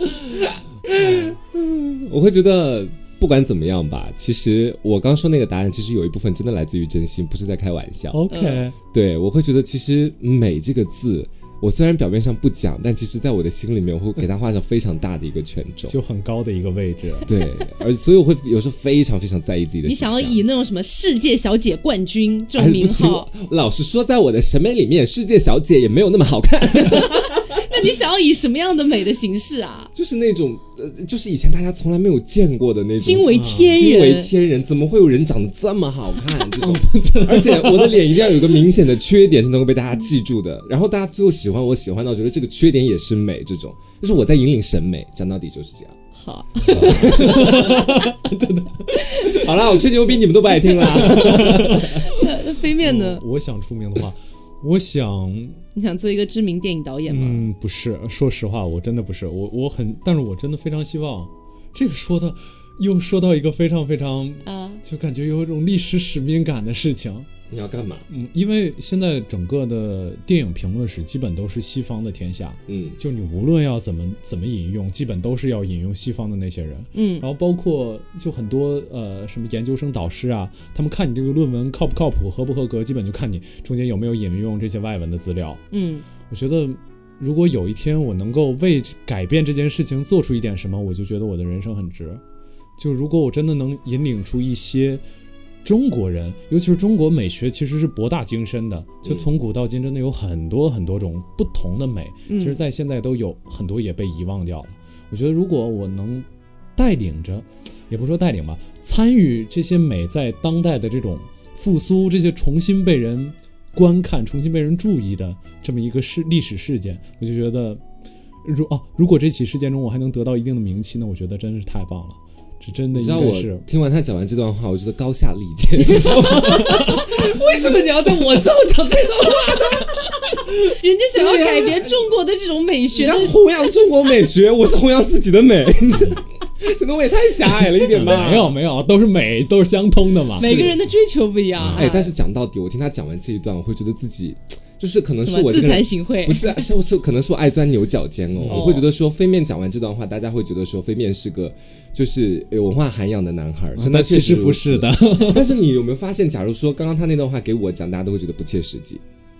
我会觉得。不管怎么样吧，其实我刚说那个答案，其实有一部分真的来自于真心，不是在开玩笑。 哦 OK，对，我会觉得其实“美”这个字，我虽然表面上不讲，但其实在我的心里面，我会给它画上非常大的一个权重。就很高的一个位置。 对，而所以我会有时候非常非常在意自己的你形想象。要以那种什么世界小姐冠军这哎种不名行号，我老实说，在我的审美里面，世界小姐也没有那么好看，那你想要以什么样的美的形式啊？就是那种，呃，就是以前大家从来没有见过的那种啊惊为天人，惊为天人，怎么会有人长得这么好 看？这种，而且我的脸一定要有一个明显的缺点是能够被大家记住的，然后大家最后喜欢我，喜欢到觉得这个缺点也是美，这种，就是我在引领审美，讲到底就是这样。好，好啦，我吹牛逼你们都不爱听啦。 那那飞面呢？我想出名的话， 我想你想做一个知名电影导演吗？嗯，不是，说实话，我真的不是，我我很，但是我真的非常希望，这个说的又说到一个非常非常，啊，就感觉有一种历史使命感的事情。你要干嘛？嗯，因为现在整个的电影评论史基本都是西方的天下，嗯，就你无论要怎么怎么引用，基本都是要引用西方的那些人。嗯然后包括就很多呃什么研究生导师啊，他们看你这个论文靠不靠谱、合不合格，基本就看你中间有没有引用这些外文的资料。嗯，我觉得，如果有一天我能够为改变这件事情做出一点什么，我就觉得我的人生很值。就如果我真的能引领出一些中国人，尤其是中国美学其实是博大精深的，就从古到今真的有很多很多种不同的美，嗯其实在现在都有很多也被遗忘掉了。我觉得如果我能带领着，也不说带领吧，参与这些美在当代的这种复苏，这些重新被人观看、重新被人注意的这么一个事历史事件，我就觉得，如哦，如果这起事件中我还能得到一定的名气，那我觉得真是太棒了。这真的你应知道该我是听完他讲完这段话，我觉得高下立 见，你知道吗？为什么你要在我这么讲这段话？人家想要改变中国的这种美你学要的弘扬中国美学，我是弘扬自己 的美，显得我也太狭隘了一点吧？没有。没有，都是美，都是相通的嘛。每个人的追求不一样啊。哎，但是讲到底，我听他讲完这一段，我会觉得自己就是可能什是么我这自个惭 人。形秽不？是啊，是我是可能是我爱钻牛角尖哦，哦我会觉得说飞面讲完这段话，大家会觉得说飞面是个就是呃有文化涵养的男孩儿，啊那那其实不是的。但是你有没有发现，假如说刚刚他那段话给我讲，大家都会觉得不切实际？